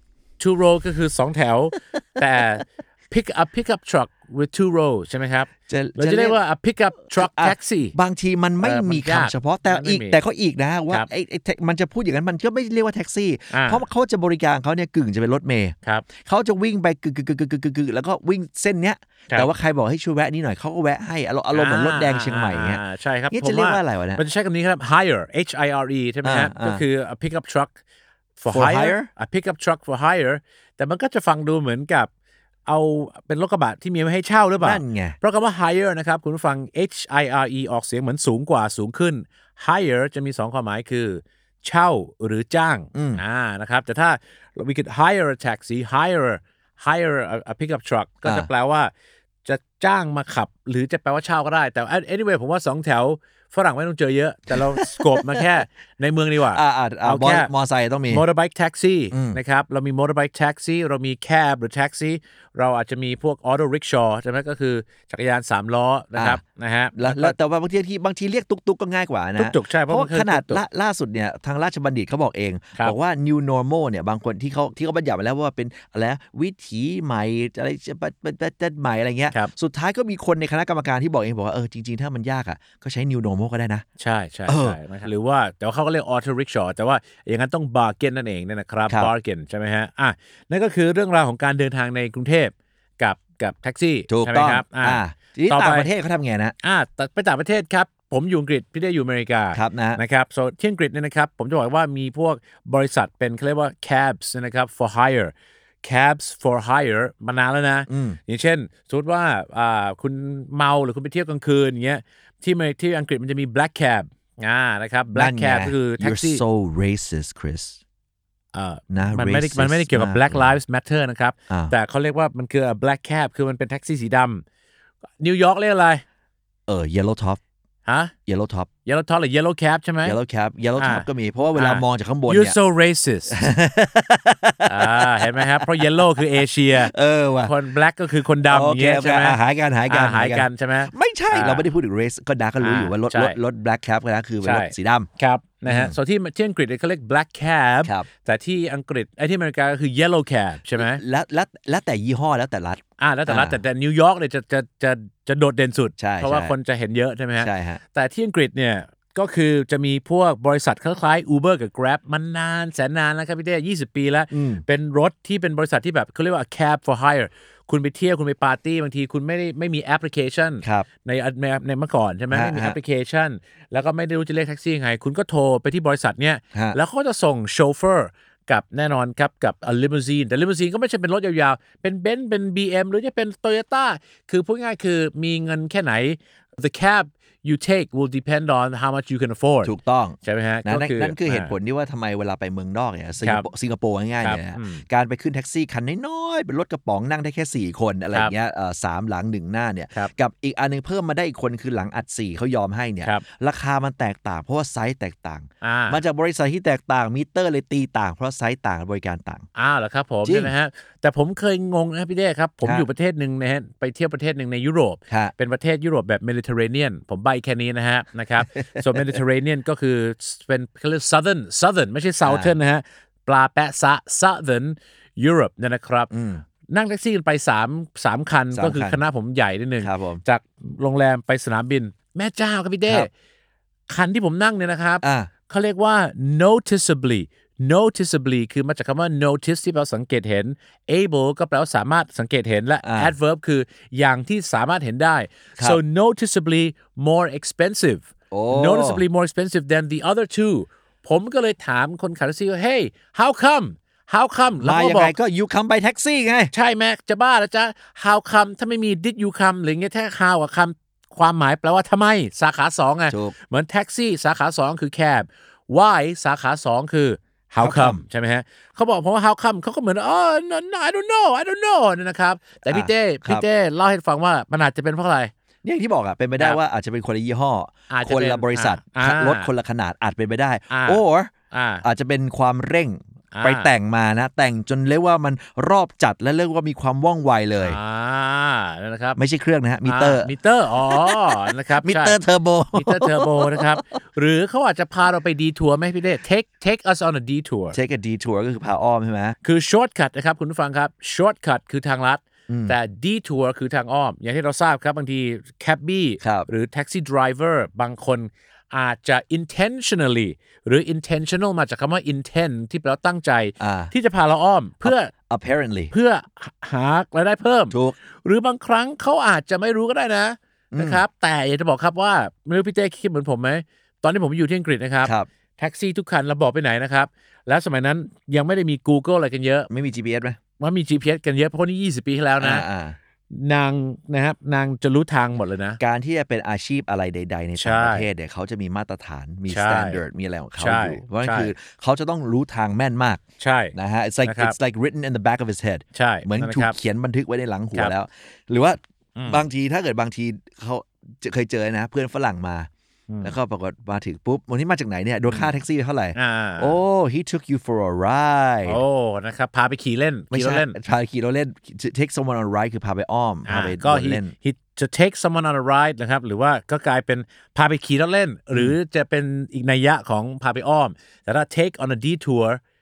two row ก็คือ 2 แถว แต่ pick up pick up truck with two row ใช่ไหมครับ จะ เราจะเรียกว่า a pick up truck อ่ะ taxi บางทีมันไม่ เออมัน มี ยาก คำเฉพาะแต่ มันไม่ อีก มี แต่ก็อีกนะว่า ครับ ไอ้ไอ้แท็กมันจะพูดอย่างนั้นมันก็ไม่เรียกว่าแท็กซี่ อ่า เพราะเขาจะบริการเขาเนี่ยกึ่งจะเป็นรถเมย์ ครับ เขาจะวิ่งไปกึกกึกกึกกึกกึกกึกแล้วก็วิ่งเส้นเนี้ย ครับ แต่ว่าใครบอกให้ช่วยแวะนี่หน่อยเขาก็แวะให้อารมณ์อารมณ์เหมือนรถแดงเชียงใหม่เงี้ย อ่าใช่ครับ เนี่ย ผม จะเรียกว่าอะไรวะเนี่ย มันจะใช้คำนี้ครับ hire H I R E ใช่ไหมฮะ อ่าอ่า ก็คือ a pick up truck for For hire hire a pick up truck for hire แต่มันก็จะฟังดูเหมือนกับ เอาเป็นรถกระบะที่มีไว้ให้เช่าหรือเปล่า นั่นไง เพราะคำว่า hire นะครับ คุณผู้ฟัง H I R E ออกเสียงเหมือนสูงกว่าสูงขึ้น hire จะมีสองความหมายคือ เช่าหรือจ้างอ่านะครับแต่ถ้า we could hire a taxi hire hire a, a pickup truck ก็จะ อ่า แปลว่า จะจ้างมาขับหรือจะแปลว่าเช่าก็ได้ แต่ anyway ผมว่าสองแถวฝรั่งไม่ต้องเจอเยอะ แต่เรา สกบมาแค่ในเมืองดีกว่า อ่าอ่าอ่า เอา มอ แค่ มอไซค์ต้องมี motorbike taxi อืม นะครับ เรามี motorbike taxi เรามี cab หรือ taxi เราอาจจะมีพวก auto rickshaw ใช่ไหมก็คือจักรยานสามล้อนะครับนะฮะ แล้วแล้วแต่ว่าบางทีที่บางทีเรียกตุ๊กตุ๊กก็ง่ายกว่านะ ตุ๊กๆใช่เพ เพ ราะ ราะ มัน ว่า คือ ขนาด ตุ๊กๆ ล่าล่าสุดเนี่ยทางราชบัณฑิตเขาบอกเอง ครับ บอกว่า new normal เนี่ยบางคนที่เขาที่เขาบัญญัติไว้แล้วว่าเป็นอะไรนะวิถีใหม่อะไรจะบัดบัดบัดบัดใหม่อะไรเงี้ย ครับ สุดท้ายก็มีคนในคณะกรรมการที่บอกเองบอกว่าเออจริงๆ ถ้ามันยากอ่ะก็ใช้ new normal ก็ได้นะ ใช่ใช่ เออ ใช่นะครับหรือว่าแต่ว่าเขาก็เรียก auto rickshaw แต่ว่าอย่างนั้นต้อง bargain นั่นเองเนี่ยนะครับ ครับ bargain ใช่ไหมฮะอ่ะนั่นก็คือเรื่องราวของการเดินทางในกรุงเทพกับกับแท็กซี่ ถูก ใช่ไหม ต้อง ครับอ่ะ อ่าทีนี้ ต่อไป ต่างประเทศเขาทำไงนะ อ่าแต่ไปต่างประเทศครับ ผมอยู่อังกฤษ พี่ได้อยู่อเมริกา ครับนะ นะครับ so ที่อังกฤษเนี่ยนะครับ ผมจะบอกว่ามีพวกบริษัทเป็นเขาเรียกว่า cabs นะครับ for hire cabs for hire มานานแล้วนะ อืม อย่างเช่น สมมติว่าอ่าคุณเมาหรือคุณไปเที่ยวกลางคืนอย่างเงี้ยที่เมที่อังกฤษมันจะมี black cab อ่านะครับ black นั่นไง cab ก็คือแท็ก you're ซี่ so racist Chris เอ่อ นะ มันไม่ได้ racist มันไม่ได้เกี่ยวกับ Black มากเลย Lives Matter นะครับ อ่า แต่เขาเรียกว่ามันคือ black cab คือมันเป็นแท็กซี่สีดำนิวยอร์กเรียกอะไร เออ yellow top ฮะ yellow top yellow top หรือ yellow cap ใช่ไหม yellow cap yellow top อ่า ก็มี เพราะว่าเวลา อ่าม มองจากข้างบน you're เนี่ย so racist อ่าเห็นไหมครับ เพราะ yellow คือเอเชีย เออว่ะ คน black ก็คือคนดำอ โอย่าง เค เงี้ย โอเค ใช่ไหม อ่ะหายกันหายกัน อ่าหายกันใช่ไหม ไม่ใช่ อ่า เราไม่ได้พูดถึง race ก็ดาก็รู้อยู่ว่า อ่าร ถ ใช่ รถรถ black cap นะคือเป็นรถ ใช่ สีดำ ครับนะฮะส่วนที่ที่อังกฤษเนี่ยเขาเรียก black cab ครับ แต่ที่อังกฤษไอ้ที่อเมริกาก็คือ yellow cab ใช่ไหม แล้วแล้วแล้วแต่ยี่ห้อแล้วแต่รัฐ อ่าแล้วแต่ละ อ่า แต่แต่นิวยอร์กเนี่ยจะจะจะจะโดดเด่นสุด ใช่ เพราะว่า ใช่ คนจะเห็นเยอะใช่ไหมฮะ ใช่ฮะ แต่ที่อังกฤษเนี่ยก็คือจะมีพวกบริษัทคล้ายๆ Uber กับ Grab มันนานแสนนานแล้วครับพี่เต้ยี่สิบปีแล้ว อืม เป็นรถที่เป็นบริษัทที่แบบเขาเรียกว่า cab for hire คุณไปเที่ยว คุณไปปาร์ตี้ บางทีคุณไม่ได้ไม่มีแอปพลิเคชัน ครับ ในในในเมื่อก่อนใช่ไหม ฮะ ไม่มี ฮะ แอปพลิเคชัน แล้วก็ไม่ได้รู้จะเรียกแท็กซี่ยังไง คุณก็โทรไปที่บริษัทเนี่ย ฮะ แล้วเขาก็จะส่งโชเฟอร์กับแน่นอนครับกับลิมูซีนแต่ลิมูซีนก็ไม่ใช่เป็นรถยาวๆ เป็นเบนซ์เป็น BM หรือจะเป็นโตโยต้าคือพูดง่ายๆคือมีเงินแค่ไหน the cab you take will depend on how much you can afford ถูกต้อง ใช่ไหมฮะ นะ ก็ นั่นนั่นคือเหตุผลที่ว่าทำไมเวลาไปเมืองนอกเนี่ยสิงคโปร์สิงคโปร์ง่ายคๆรับ เนี่ยนะ อืม การไปขึ้นแท็กซี่คันน้อยๆเป็นรถกระป๋องนั่งได้แค่ 4 คนอะไรอย่างเงี้ยเอ่อสามหลังหนึ่งหน้าเนี่ย ครับ กับอีกอันหนึงเพิ่มมาได้อีกคนคือหลังอัด4เขายอมให้เนี่ย ครับ ราคามันแตกต่างเพราะว่าไซส์แตกต่าง อ่าม มาจากบริษัทที่แตกต่างมิเตอร์เลยตีต่าง เพราะไซส์ต่างบริการต่าง อ้าวเหรอครับผม จริง ใช่ไหมฮะแต่ผมเคยงงนะครับพี่เด้ครับ ผม ครับ อยู่ประเทศหนึ่งนะฮะไปเที่ยวประเทศหนึ่งในยุโรป ฮะ เป็นประเทศยุโรปแบบเมดิเตอร์เรเนียนผมใบแค่นี้นะฮะ นะครับ ส่วนเมดิเตอร์เรเนียนก็คือเป็นเขาเรียก southern southern ไม่ใช่ southern นะฮะ ปลาแปะซะ southern Europe เนยนะครับ นั่งแท็กซี่กันไป3 3คัน สาม ก็คือ คัคนณะผมใหญ่นิดนึง ครับผม จากโรงแรมไปสนามบิน แม่เจ้าครับพี่เด้ ครับ คันที่ผมนั่งเนี่ยนะครับ อ่า เขาเรียกว่า noticeably noticeably คือมาจากคำว่า notice ที่แปลว่าสังเกตเห็น able ก็แปลว่าสามารถสังเกตเห็นและ อ่า adverb คืออย่างที่สามารถเห็นได้ ครับ so noticeably more expensive โอ้ noticeably more expensive than the other two ผมก็เลยถามคนขับแท็กซี่ว่า hey how come how come แล้ว มา เขา ยัง บอ ไง ก ก็ยูคัมไปแท็กซี่ไง ใช่แม็กจะบ้าแล้วจ้ะ how come ถ้าไม่มี did you come หรืออย่างเงี้ยถ้า how กับ come ความหมายแปลว่าทำไม สาขาสองไง ถูก เหมือนแท็กซี่สาขาสองคือ cab why สาขาสองคือ how How come come ใช่ไหมฮะเขาบอกเพราะว่า how come เขาก็เหมือนอ๋อ no, no, I don't know I don't know เนี่ยนะครับ แต่พี่ อ่ะ เต้ ครับ พี่เต้เล่าให้ฟังว่ามันอาจจะเป็นเพราะอะไร เนี่ยอย่างที่บอกอะเป็นไปได้ ครับ ว่าอาจจะเป็นคนละยี่ห้ออา จจะ ค เป็น นละบริษัท อ่าอ่าร ถคนละขนาดอาจเป็นไปได้ อ่า or อ่า อาจจะเป็นความเร่ง อ่า ไปแต่งมานะ แต่งจนเรียกว่ามันรอบจัดและเรียกว่ามีความว่องไวเลย อ่านั่นนะครับ ไม่ใช่เครื่องนะฮะมิเตอร์ ามิเตอร์อ๋อนะครับ มิ ใช่ เตอร์เทอร์โบ มิเตอร์เทอร์โบนะครับ หรือเขาอาจจะพาเราไปดีทัวร์ไหมพี่เด้ take take us on a detour take a detour ก็คือพาอ้อมใช่ไหม คือ shortcut นะครับ คุณผู้ฟังครับ shortcut คือทางลัด แต่ detour คือทางอ้อม อย่างที่เราทราบครับ บางที cabbie ครับ หรือ taxi driver บางคนอาจจะ intentionally หรือ intentional มาจากคำว่า intent ที่แปลว่าตั้งใจ อ่า ที่จะพาเราอ้อมเพื่อ apparently เพื่อหารายได้เพิ่ม ถูก หรือบางครั้งเขาอาจจะไม่รู้ก็ได้นะนะครับ แต่อยากจะบอกครับว่าไม่รู้พี่เต้คิดเหมือนผมไหมตอนที่ผมอยู่ที่อังกฤษนะครับ ครับ แท็กซี่ทุกคันเราบอกไปไหนนะครับ แล้วสมัยนั้นยังไม่ได้มี Google อะไรกันเยอะ ไม่มี GPS ไหม ว่ามี GPS กันเยอะเพราะว่านี่ 20 ปีที่แล้วนะ อ่าอ่าน างนะครับนางจะรู้ทางหมดเลยนะ การที่จะเป็นอาชีพอะไรใด ๆ ใน ใช่ ต่างประเทศเนี่ยเขาจะมีมาตรฐานมี ใช่ standard มีอะไรของเขา ใช่ อยู่เพราะนั่น ใช่ คือเขาจะต้องรู้ทางแม่นมาก ใช่ นะฮะ it's like นะครับ it's like written in the back of his head ใช่ เหมือน นะ ถู ค ก รับ เขียนบันทึกไว้ในหลังหั คว รับ แล้ว หรือว่า อืม บางทีถ้าเกิดบางทีเขาเคยเจอนะ เพื่อนฝรั่งมา แล้วก็ปรากฏมาถึงปุ๊บ วันนี้มาจากไหนเนี่ยโดนค่าแท็กซี่ไปเท่าไหร่ อ่า โอ้ he took you for a ride โอ้นะครับ พาไปขี่เล่น ไม่ ขี่ร ใช่ ถเล่น พาขี่รถเล่น take someone on a ride คือพาไปอ้อม อ่า พาไป ก็ เดิน he เล่น he to take someone on a ride นะครับ หรือว่าก็กลายเป็นพาไปขี่รถเล่น หรือจะเป็นอีกนัยยะของพาไปอ้อม แต่ถ้า take on a detour